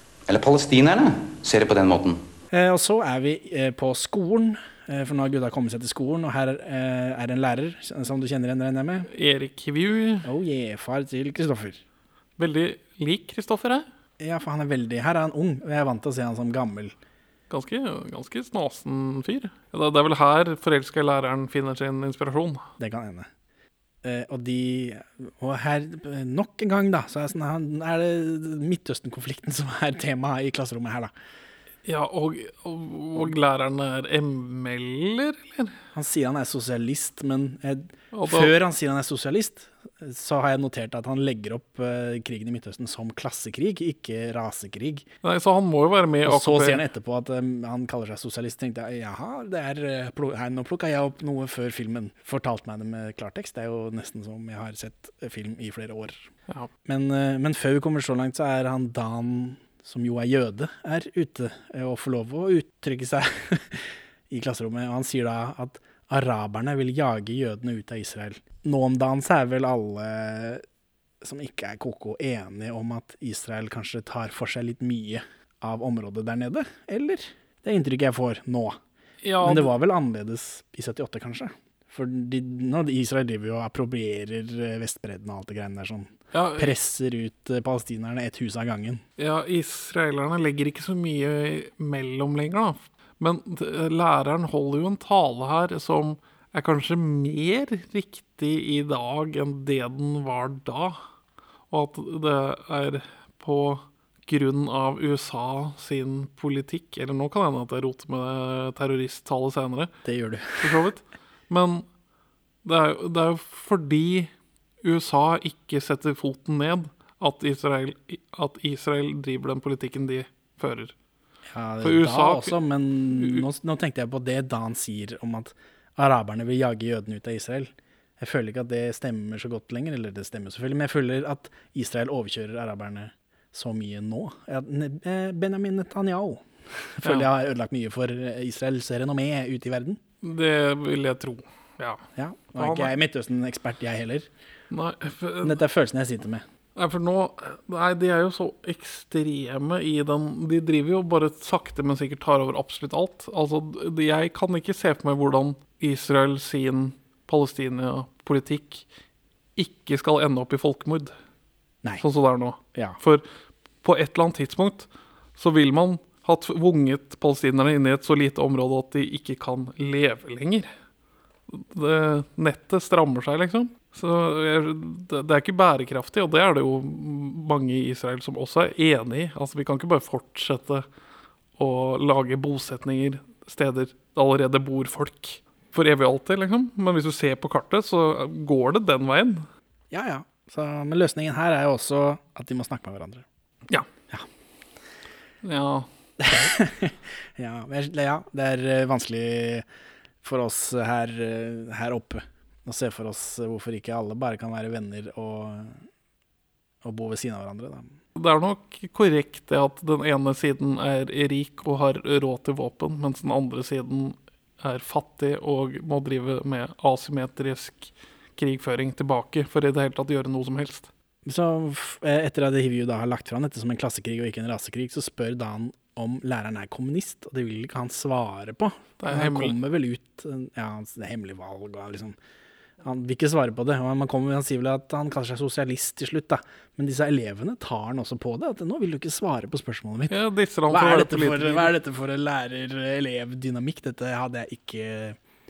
eller palestinerne, ser det på den måten? Eh, og så er vi eh, på skolen, eh, for nå har gutta kommet seg til skolen, og her eh, er det en lærer som du kjenner igjen, regner jeg med. Erik Hivju. Oh yeah, far til Kristoffer. Veldig lik Kristoffer jeg. Ja, for han er veldig Her er han ung, og jeg er vant til å se han som gammel. Ganske, ganske snasen fyr. Det er vel her forelska læreren finner sin inspirasjon. Det kan hende. Eh, og de Og her, nok en gang, da, så er, sånn, er det Midtøsten-konflikten som er temaet i klasserommet her, da. Ja, og, og, og læreren er ML-er, eller? Han sier han er sosialist, men jeg, før han sier han er sosialist, så har jeg notert at han legger opp uh, krigen i Midtøsten som klassekrig, ikke rasekrig. Nei, så han må jo være med i Og så AKP. sier han etterpå at um, han kaller seg sosialist. tenkte jeg, jaha, det er, eh, her, nå plukka jeg opp noe før filmen fortalte meg det med klartekst. Det er jo nesten som jeg har sett film i flere år. Ja. Men, uh, men før vi kommer så langt, så er han Dan, som jo er jøde, er ute og får lov å uttrykke seg i klasserommet. Og han sier da at araberne vil jage jødene ut av Israel. Nå om dagen så er vel alle som ikke er koko enige om at Israel kanskje tar for seg litt mye av området der nede, eller? Det er inntrykket jeg får nå. Ja, Men det var vel annerledes i 78, kanskje? For de, nå, Israel driver jo og approprierer eh, Vestbredden og alt det greiene der sånn. Ja, Presser ut eh, palestinerne ett hus av gangen. Ja, israelerne legger ikke så mye mellom lenger, da. Men læreren holder jo en tale her som er kanskje mer riktig i dag enn det den var da. Og at det er på grunn av USA sin politikk Eller nå kan det hende at jeg roter med terroristtallet senere, Det gjør du. for så vidt. Men det er, jo- det er jo fordi USA ikke setter foten ned at Israel, at Israel driver den politikken de fører. Ja, det, For da også, men nå, nå tenkte jeg på det Dan sier om at araberne vil jage jødene ut av Israel. Jeg føler ikke at det stemmer så godt lenger, eller det stemmer selvfølgelig, men jeg føler at Israel overkjører araberne så mye nå. Eh, Benjamin Netanyahu føler jeg har ødelagt mye for Israels renommé ute i verden. Det vil jeg tro. Ja. Ja, Nå er ikke jeg Midtøsten-ekspert, jeg heller. Nei, dette er følelsen jeg sitter med. Nei, for nå Nei, de er jo så ekstreme i den De driver jo bare sakte, men sikkert tar over absolutt alt. Altså, jeg kan ikke se for meg hvordan Israel sin Palestina-politikk ikke skal ende opp i folkemord, Nei. sånn som det er nå. Ja. For på et eller annet tidspunkt så vil man ha tvunget palestinerne inn i et så lite område at de ikke kan leve lenger. Det, nettet strammer seg, liksom. Så det, er ikke bærekraftig, og det er det jo mange i Israel som også er enig i. Altså, vi kan ikke bare fortsette å lage bosetninger steder det allerede bor folk for evig og alltid, liksom. Men hvis du ser på kartet, så går det den veien. Ja, ja. Så, men løsningen her er jo også at de må snakke med hverandre. Ja. Ja. Ja. Ja, ja det er eh, vanskelig for oss her, eh, her oppe å se for oss eh, hvorfor ikke alle bare kan være venner og, og bo ved siden av hverandre. Da. Det er nok korrekt det at den ene siden er rik og har råd til våpen, mens den andre siden er fattig og må drive med asymmetrisk krigføring tilbake for i det hele tatt gjøre noe som helst. Så eh, etter at Hivju da har lagt fram dette som en klassekrig og ikke en rasekrig, så spør Dan om læreren er kommunist, og det vil ikke han svare på. Det han hemmelig. kommer vel ut eh, Ja, det er hemmelig valg og liksom Han vil ikke svare på det. og Man kommer, han sier vel at han kaller seg sosialist til slutt, da. Men disse elevene tar han også på det. At 'nå vil du ikke svare på spørsmålet mitt'. Ja, Hva er, for, hva er dette for en lærer-elev-dynamikk? Dette hadde jeg ikke